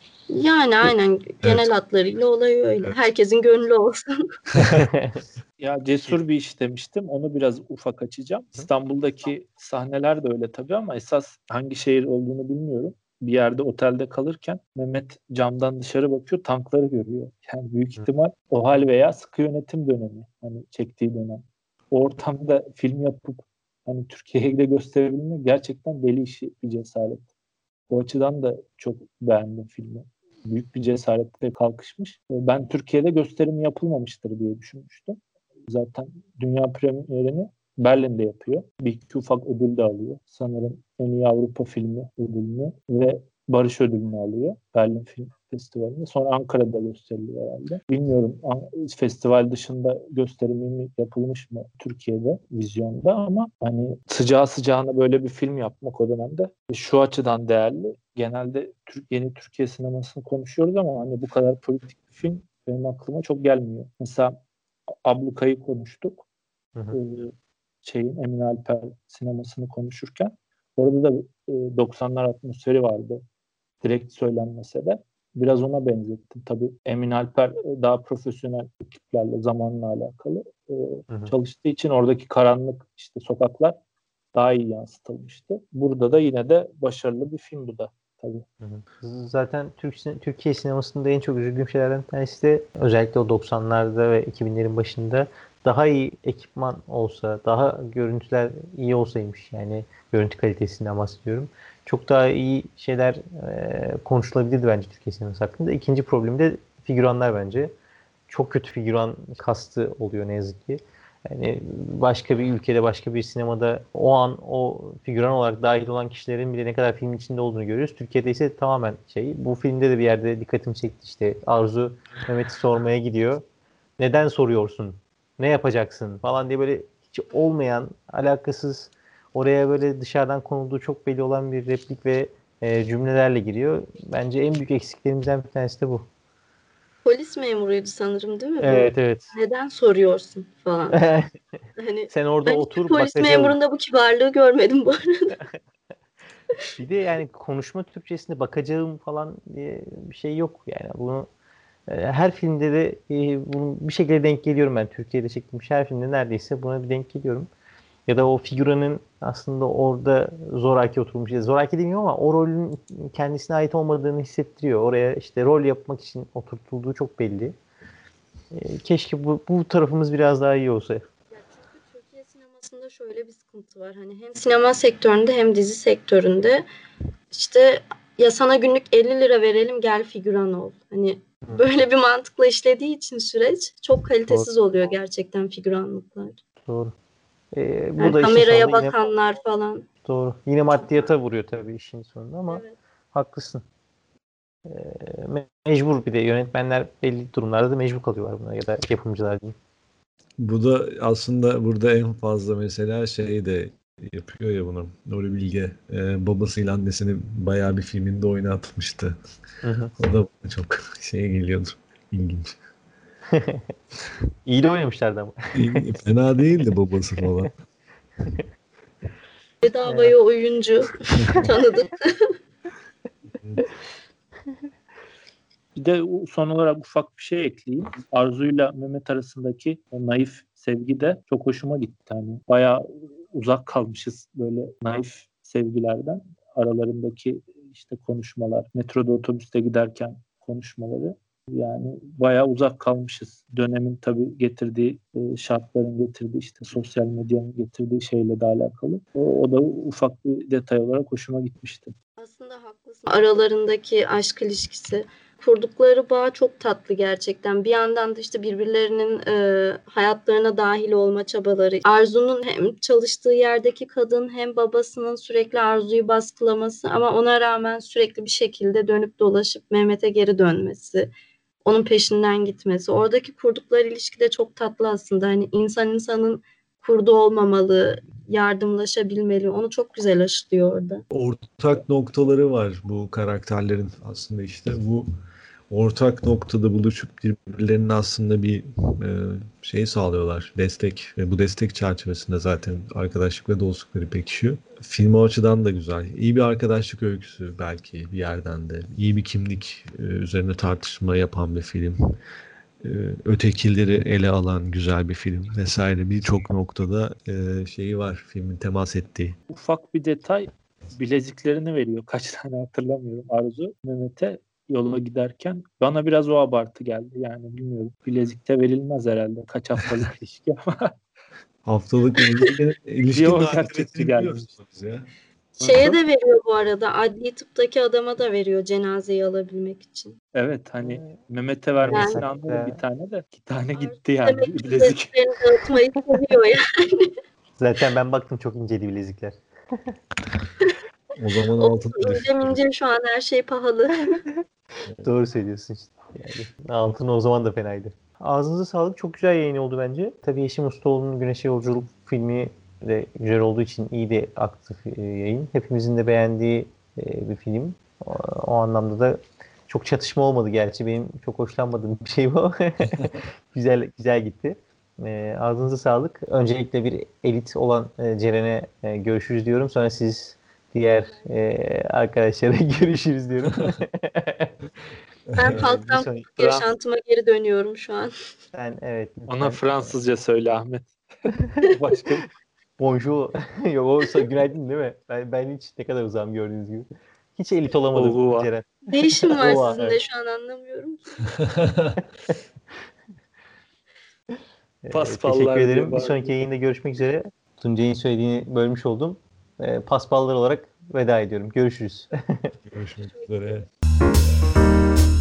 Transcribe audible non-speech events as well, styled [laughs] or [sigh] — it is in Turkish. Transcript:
Yani aynen genel evet. hatlarıyla olay öyle. Evet. Herkesin gönlü olsun. [laughs] [laughs] ya cesur bir iş demiştim. Onu biraz ufak açacağım. İstanbul'daki sahneler de öyle tabii ama esas hangi şehir olduğunu bilmiyorum. Bir yerde otelde kalırken Mehmet camdan dışarı bakıyor, tankları görüyor. Yani büyük ihtimal o hal veya sıkı yönetim dönemi. Hani çektiği dönem. O ortamda film yapıp hani Türkiye'ye de gösterebilmek gerçekten deli işi bir cesaret. O açıdan da çok beğendim filmi büyük bir cesaretle kalkışmış. Ben Türkiye'de gösterim yapılmamıştır diye düşünmüştüm. Zaten dünya premierini Berlin'de yapıyor. Bir iki ufak ödül de alıyor. Sanırım en iyi Avrupa filmi ödülünü ve Barış ödülünü alıyor Berlin Film Festivali'nde. Sonra Ankara'da gösteriliyor herhalde. Bilmiyorum festival dışında gösterimi mi yapılmış mı Türkiye'de vizyonda ama hani sıcağı sıcağına böyle bir film yapmak o dönemde şu açıdan değerli. Genelde Türk, yeni Türkiye sinemasını konuşuyoruz ama hani bu kadar politik bir film benim aklıma çok gelmiyor. Mesela Abluka'yı konuştuk. Hı hı. Ee, şeyin Emin Alper sinemasını konuşurken orada da e, 90'lar atmosferi vardı. Direkt söylenmese de biraz ona benzettim. Tabii Emin Alper e, daha profesyonel ekiplerle zamanla alakalı e, hı hı. çalıştığı için oradaki karanlık işte sokaklar daha iyi yansıtılmıştı. Burada da yine de başarılı bir film bu da tabii. Zaten Türk, Türkiye sinemasında en çok üzüldüğüm şeylerden tanesi de özellikle o 90'larda ve 2000'lerin başında daha iyi ekipman olsa, daha görüntüler iyi olsaymış yani görüntü kalitesinden bahsediyorum. Çok daha iyi şeyler e, konuşulabilirdi bence Türkiye sineması hakkında. İkinci problemi de figüranlar bence. Çok kötü figüran kastı oluyor ne yazık ki. Yani başka bir ülkede, başka bir sinemada o an o figüran olarak dahil olan kişilerin bile ne kadar filmin içinde olduğunu görüyoruz. Türkiye'de ise tamamen şey. Bu filmde de bir yerde dikkatimi çekti işte. Arzu Mehmet'i sormaya gidiyor. Neden soruyorsun? Ne yapacaksın? Falan diye böyle hiç olmayan, alakasız oraya böyle dışarıdan konulduğu çok belli olan bir replik ve e, cümlelerle giriyor. Bence en büyük eksiklerimizden bir tanesi de bu. Polis memuruydu sanırım değil mi? Evet evet. Neden soruyorsun falan. [laughs] hani, Sen orada ben otur. Polis memurunda bu kibarlığı görmedim bu arada. [laughs] [laughs] bir de yani konuşma Türkçesinde bakacağım falan diye bir şey yok. Yani bunu e, her filmde de e, bunu bir şekilde denk geliyorum ben. Türkiye'de çekilmiş her filmde neredeyse buna bir denk geliyorum ya da o figüranın aslında orada zoraki oturmuş. Zoraki demiyorum ama o rolün kendisine ait olmadığını hissettiriyor. Oraya işte rol yapmak için oturtulduğu çok belli. Ee, keşke bu, bu tarafımız biraz daha iyi olsa. Ya çünkü Türkiye sinemasında şöyle bir sıkıntı var. Hani hem sinema sektöründe hem dizi sektöründe işte ya sana günlük 50 lira verelim gel figüran ol. Hani böyle bir mantıkla işlediği için süreç çok kalitesiz Doğru. oluyor gerçekten figüranlıklar. Doğru. Ee, bu yani da kameraya bakanlar yine, falan. Doğru. Yine maddiyata vuruyor tabii işin sonunda ama evet. haklısın. Ee, mecbur bir de yönetmenler belli durumlarda da mecbur kalıyorlar buna ya da yapımcılar diyeyim. Bu da aslında burada en fazla mesela şey de yapıyor ya bunu. Nuri Bilge e, babasıyla annesini bayağı bir filminde oynatmıştı. Hı hı. O da çok [laughs] şey geliyordu. İlginç. [laughs] İyi de oynamışlardı ama. Fena değildi babası falan. [laughs] Bedavaya oyuncu [laughs] tanıdık. Bir de son olarak ufak bir şey ekleyeyim. Arzu'yla Mehmet arasındaki o naif sevgi de çok hoşuma gitti. Hani bayağı uzak kalmışız böyle naif sevgilerden. Aralarındaki işte konuşmalar, metroda otobüste giderken konuşmaları yani bayağı uzak kalmışız. Dönemin tabii getirdiği e, şartların getirdiği işte sosyal medyanın getirdiği şeyle de alakalı. O, o da ufak bir detay olarak hoşuma gitmişti. Aslında haklısın. Aralarındaki aşk ilişkisi kurdukları bağ çok tatlı gerçekten. Bir yandan da işte birbirlerinin e, hayatlarına dahil olma çabaları. Arzu'nun hem çalıştığı yerdeki kadın hem babasının sürekli Arzu'yu baskılaması ama ona rağmen sürekli bir şekilde dönüp dolaşıp Mehmet'e geri dönmesi onun peşinden gitmesi. Oradaki kurdukları ilişki de çok tatlı aslında. Hani insan insanın kurdu olmamalı, yardımlaşabilmeli. Onu çok güzel aşılıyor orada. Ortak noktaları var bu karakterlerin aslında işte bu ortak noktada buluşup birbirlerinin aslında bir e, şey sağlıyorlar. Destek ve bu destek çerçevesinde zaten arkadaşlık ve dostlukları pekişiyor. Film açıdan da güzel. İyi bir arkadaşlık öyküsü belki bir yerden de. İyi bir kimlik e, üzerine tartışma yapan bir film. E, ötekileri ele alan güzel bir film vesaire birçok noktada e, şeyi var filmin temas ettiği. Ufak bir detay bileziklerini veriyor. Kaç tane hatırlamıyorum Arzu Mehmet'e yola giderken bana biraz o abartı geldi. Yani bilmiyorum. Bilezikte verilmez herhalde. Kaç haftalık [laughs] ilişki ama. Haftalık ilişki, [laughs] ilişki gerçekçi geldi. Ya. Şeye de veriyor bu arada. Adli tıptaki adama da veriyor cenazeyi alabilmek için. Evet hani Mehmet'e vermesini yani, anladım bir tane de. iki tane gitti yani bilezik. dağıtmayı seviyor yani. Zaten ben baktım çok inceli bilezikler. [laughs] O zaman altın İnce mince şu an her şey pahalı. Doğru söylüyorsun işte. Yani altın o zaman da fenaydı. Ağzınıza sağlık. Çok güzel yayın oldu bence. Tabii Yeşim Ustaoğlu'nun Güneşe Yolculuk filmi de güzel olduğu için iyi de aktı e, yayın. Hepimizin de beğendiği e, bir film. O, o anlamda da çok çatışma olmadı gerçi. Benim çok hoşlanmadığım bir şey bu. [laughs] güzel güzel gitti. E, ağzınıza sağlık. Öncelikle bir elit olan e, Ceren'e e, görüşürüz diyorum. Sonra siz diğer e, arkadaşlara [laughs] görüşürüz diyorum. [laughs] Ben halktan sonraki- yaşantıma geri dönüyorum şu an. Sen evet. Ona lütfen. Fransızca söyle Ahmet. [laughs] Başka Bonjour. Yok o sa- günaydın değil mi? Ben, ben hiç ne kadar uzağım gördüğünüz gibi. Hiç elit olamadım Oğlu var. Ceren. Ne işim var Oha, sizinle evet. şu an anlamıyorum. Paspallar teşekkür ederim. Bir sonraki yayında görüşmek üzere. Tuncay'ın söylediğini bölmüş oldum. Ee, paspallar olarak veda ediyorum. Görüşürüz. [laughs] Görüşmek üzere.